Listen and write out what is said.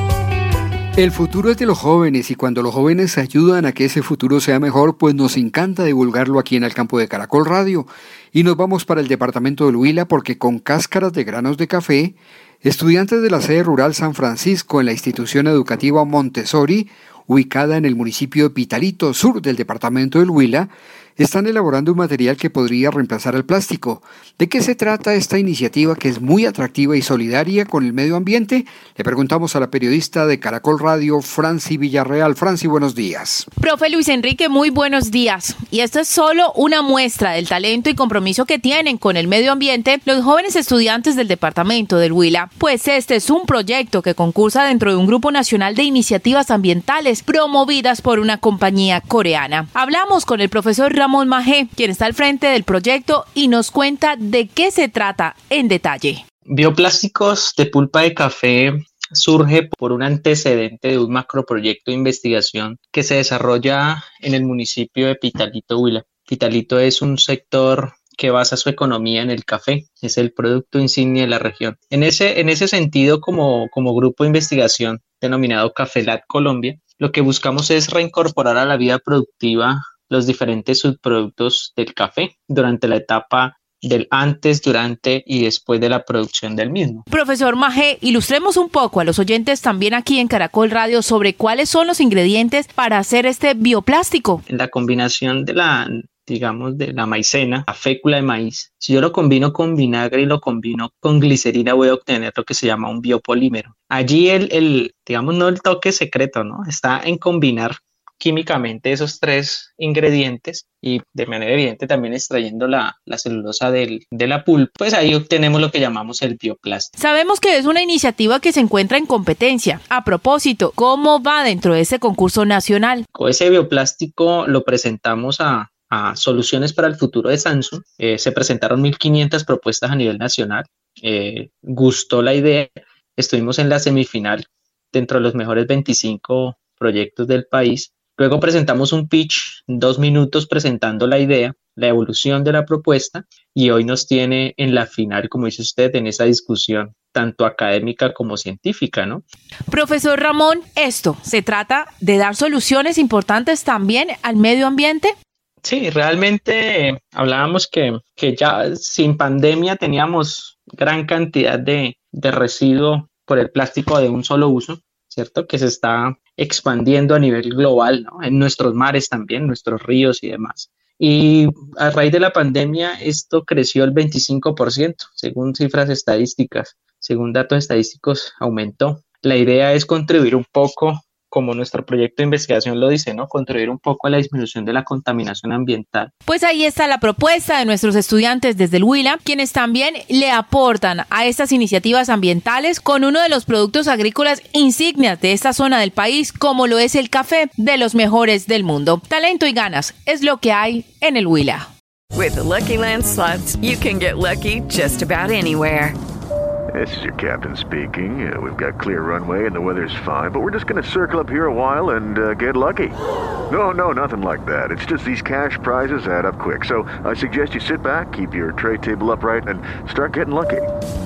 El futuro es de los jóvenes y cuando los jóvenes ayudan a que ese futuro sea mejor, pues nos encanta divulgarlo aquí en el campo de Caracol Radio. Y nos vamos para el departamento del Huila porque con cáscaras de granos de café, estudiantes de la sede rural San Francisco en la institución educativa Montessori, ubicada en el municipio de Pitalito, sur del departamento del Huila, están elaborando un material que podría reemplazar el plástico. ¿De qué se trata esta iniciativa que es muy atractiva y solidaria con el medio ambiente? Le preguntamos a la periodista de Caracol Radio, Franci Villarreal. Franci, buenos días. Profe Luis Enrique, muy buenos días. Y esto es solo una muestra del talento y compromiso que tienen con el medio ambiente los jóvenes estudiantes del departamento del Huila. Pues este es un proyecto que concursa dentro de un grupo nacional de iniciativas ambientales promovidas por una compañía coreana. Hablamos con el profesor Ramón Ramón Majé, quien está al frente del proyecto y nos cuenta de qué se trata en detalle. Bioplásticos de pulpa de café surge por un antecedente de un macroproyecto de investigación que se desarrolla en el municipio de Pitalito, Huila. Pitalito es un sector que basa su economía en el café, es el producto insignia de la región. En ese, en ese sentido, como, como grupo de investigación denominado Cafelat Colombia, lo que buscamos es reincorporar a la vida productiva los diferentes subproductos del café durante la etapa del antes, durante y después de la producción del mismo. Profesor Maje, ilustremos un poco a los oyentes también aquí en Caracol Radio sobre cuáles son los ingredientes para hacer este bioplástico. La combinación de la digamos, de la maicena, la fécula de maíz, si yo lo combino con vinagre y lo combino con glicerina, voy a obtener lo que se llama un biopolímero. Allí el, el digamos, no el toque secreto, ¿no? Está en combinar químicamente esos tres ingredientes y de manera evidente también extrayendo la, celulosa del, de la pulpa, pues ahí obtenemos lo que llamamos el bioplástico. Sabemos que es una iniciativa que se encuentra en competencia. A propósito, ¿cómo va dentro de ese concurso nacional? Con ese bioplástico lo presentamos a, Soluciones para el Futuro de Samsung. Eh, se presentaron 1.500 propuestas a nivel nacional. Eh, gustó la idea. Estuvimos en la semifinal dentro de los mejores 25 proyectos del país Luego presentamos un pitch, dos minutos presentando la idea, la evolución de la propuesta y hoy nos tiene en la final, como dice usted, en esa discusión tanto académica como científica, ¿no? Profesor Ramón, esto se trata de dar soluciones importantes también al medio ambiente. Sí, realmente hablábamos que, que ya sin pandemia teníamos gran cantidad de, de residuo por el plástico de un solo uso, ¿cierto? Que se está expandiendo a nivel global, ¿no? En nuestros mares también, nuestros ríos y demás. Y a raíz de la pandemia esto creció el 25%, según cifras estadísticas, según datos estadísticos aumentó. La idea es contribuir un poco como nuestro proyecto de investigación lo dice, ¿no? Contribuir un poco a la disminución de la contaminación ambiental. Pues ahí está la propuesta de nuestros estudiantes desde el Huila, quienes también le aportan a estas iniciativas ambientales con uno de los productos agrícolas insignias de esta zona del país, como lo es el café de los mejores del mundo. Talento y ganas es lo que hay en el Huila. With Lucky Land you can get lucky just about anywhere. This is your captain speaking. Uh, we've got clear runway and the weather's fine, but we're just going to circle up here a while and uh, get lucky. No, no, nothing like that. It's just these cash prizes add up quick. So I suggest you sit back, keep your tray table upright, and start getting lucky.